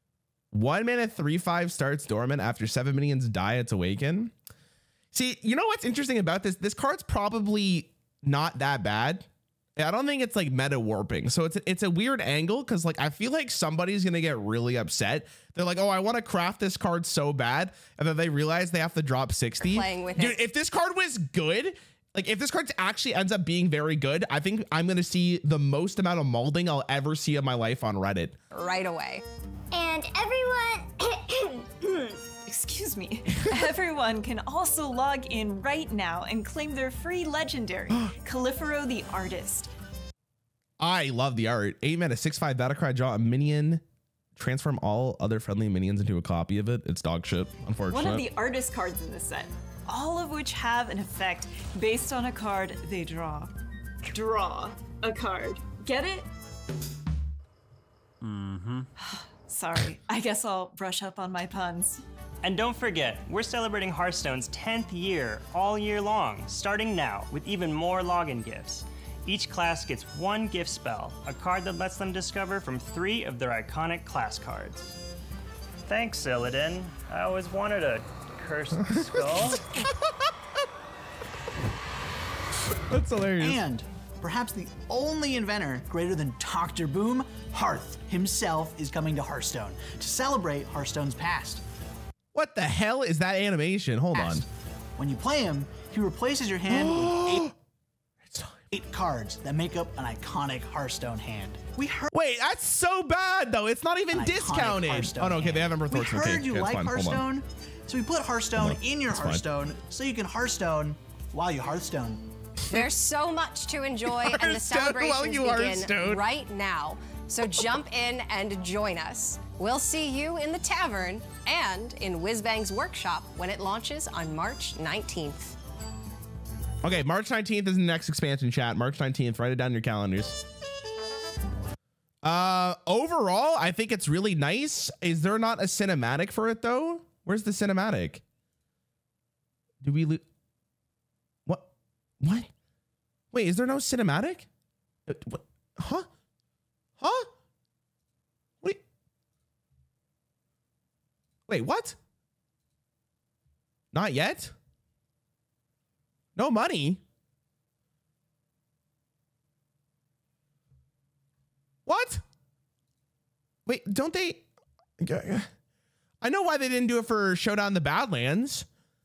One mana, three five starts dormant after seven minions die. It's awaken. See, you know what's interesting about this? This card's probably not that bad. I don't think it's like meta warping. So it's a, it's a weird angle because like I feel like somebody's gonna get really upset. They're like, oh, I want to craft this card so bad, and then they realize they have to drop sixty. Playing with Dude, it. if this card was good, like if this card actually ends up being very good, I think I'm gonna see the most amount of molding I'll ever see in my life on Reddit. Right away. and everyone, Excuse me. Everyone can also log in right now and claim their free legendary, Colifero the Artist. I love the art. Eight mana, six five battle cry, draw a minion, transform all other friendly minions into a copy of it. It's dog shit, unfortunately. One of the artist cards in this set, all of which have an effect based on a card they draw. Draw a card. Get it? Mm-hmm. Sorry, I guess I'll brush up on my puns. And don't forget, we're celebrating Hearthstone's 10th year all year long, starting now with even more login gifts. Each class gets one gift spell, a card that lets them discover from three of their iconic class cards. Thanks, Illidan. I always wanted a cursed skull. That's hilarious. And perhaps the only inventor greater than Dr. Boom, Hearth himself is coming to Hearthstone to celebrate Hearthstone's past. What the hell is that animation? Hold on. When you play him, he replaces your hand with eight, eight cards that make up an iconic Hearthstone hand. We heard Wait, that's so bad though. It's not even an discounted. Oh no, okay, hand. they have Ember We Thorson. Okay, heard you okay, like fine. Hold on. Hearthstone, so we put Hearthstone Hold in your It's fine. Hearthstone so you can Hearthstone while you Hearthstone. There's so much to enjoy, and the Hearthstone while celebrations you begin right now. So jump in and join us. We'll see you in the tavern and in Whizbang's workshop when it launches on March 19th. Okay, March 19th is the next expansion chat. March 19th. Write it down in your calendars. Uh overall, I think it's really nice. Is there not a cinematic for it though? Where's the cinematic? Do we lo- What? What? Wait, is there no cinematic? Uh, What? Huh? Huh? Wait. Wait, what? Not yet? No money? What? Wait, don't they? I know why they didn't do it for Showdown the Badlands,